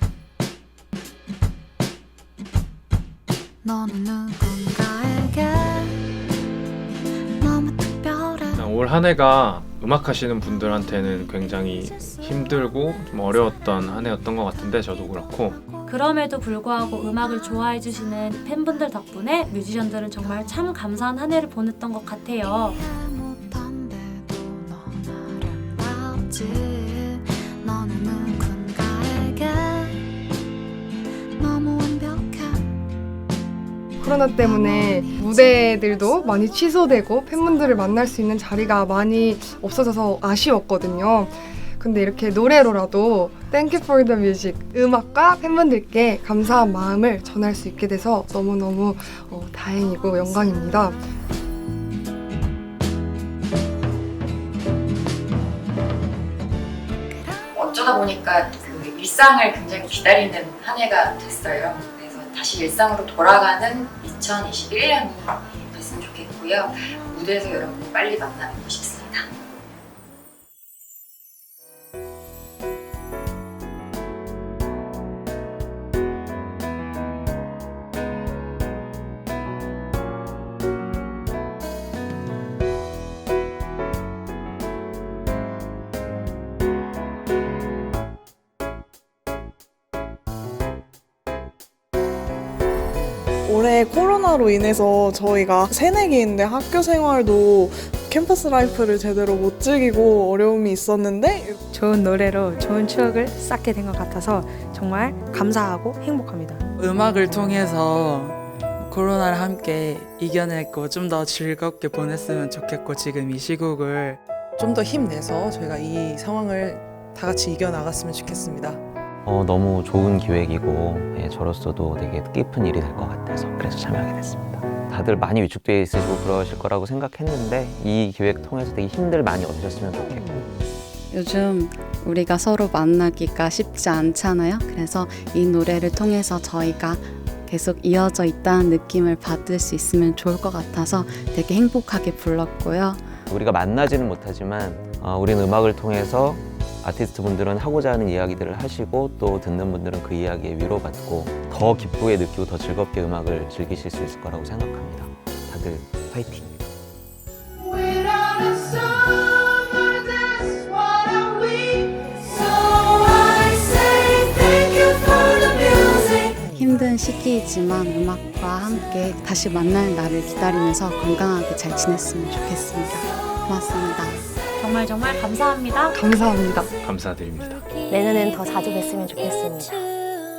너는 누군가에게 너무 특별해 올한 해가 음악 하시는 분들한테는 굉장히 힘들고 좀 어려웠던 한 해였던 것 같은데 저도 그렇고 그럼에도 불구하고 음악을 좋아해 주시는 팬분들 덕분에 뮤지션들은 정말 참 감사한 한 해를 보냈던 것 같아요. 코로나 때문에 무대들도 많이 취소되고 팬분들을 만날 수 있는 자리가 많이 없어져서 아쉬웠거든요. 근데 이렇게 노래로라도 You for the music 음악과 팬분들께 감사한 마음을 전할 수 있게 돼서 너무너무 어, 다행이고 영광입니다. 어쩌다 보니까 그 일상을 굉장히 기다리는 한 해가 됐어요. 그래서 다시 일상으로 돌아가는 2021년이 됐으면 좋겠고요. 무대에서 여러분 빨리 만나고 싶습니다. 올해 코로나로 인해서 저희가 새내기인데 학교 생활도 캠퍼스 라이프를 제대로 못 즐기고 어려움이 있었는데 좋은 노래로 좋은 추억을 쌓게 된 것 같아서 정말 감사하고 행복합니다. 음악을 통해서 코로나를 함께 이겨냈고 좀 더 즐겁게 보냈으면 좋겠고 지금 이 시국을 좀 더 힘내서 저희가 이 상황을 다 같이 이겨나갔으면 좋겠습니다. 어, 너무 좋은 기획이고 예, 저로서도 되게 뜻깊은 일이 될 것 같아서 그래서 참여하게 됐습니다. 다들 많이 위축되어 있으시고 그러실 거라고 생각했는데 이 기획 통해서 되게 힘들 많이 얻으셨으면 좋겠고 요즘 우리가 서로 만나기가 쉽지 않잖아요. 그래서 이 노래를 통해서 저희가 계속 이어져 있다는 느낌을 받을 수 있으면 좋을 것 같아서 되게 행복하게 불렀고요. 우리가 만나지는 못하지만 어, 우리는 음악을 통해서 아티스트 분들은 하고자 하는 이야기들을 하시고 또 듣는 분들은 그 이야기에 위로받고 더 기쁘게 느끼고 더 즐겁게 음악을 즐기실 수 있을 거라고 생각합니다. 다들 화이팅! 힘든 시기이지만 음악과 함께 다시 만날 날을 기다리면서 건강하게 잘 지냈으면 좋겠습니다. 고맙습니다. 정말 정말 감사합니다. 감사합니다. 감사드립니다. 내년엔 더 자주 뵀으면 좋겠습니다.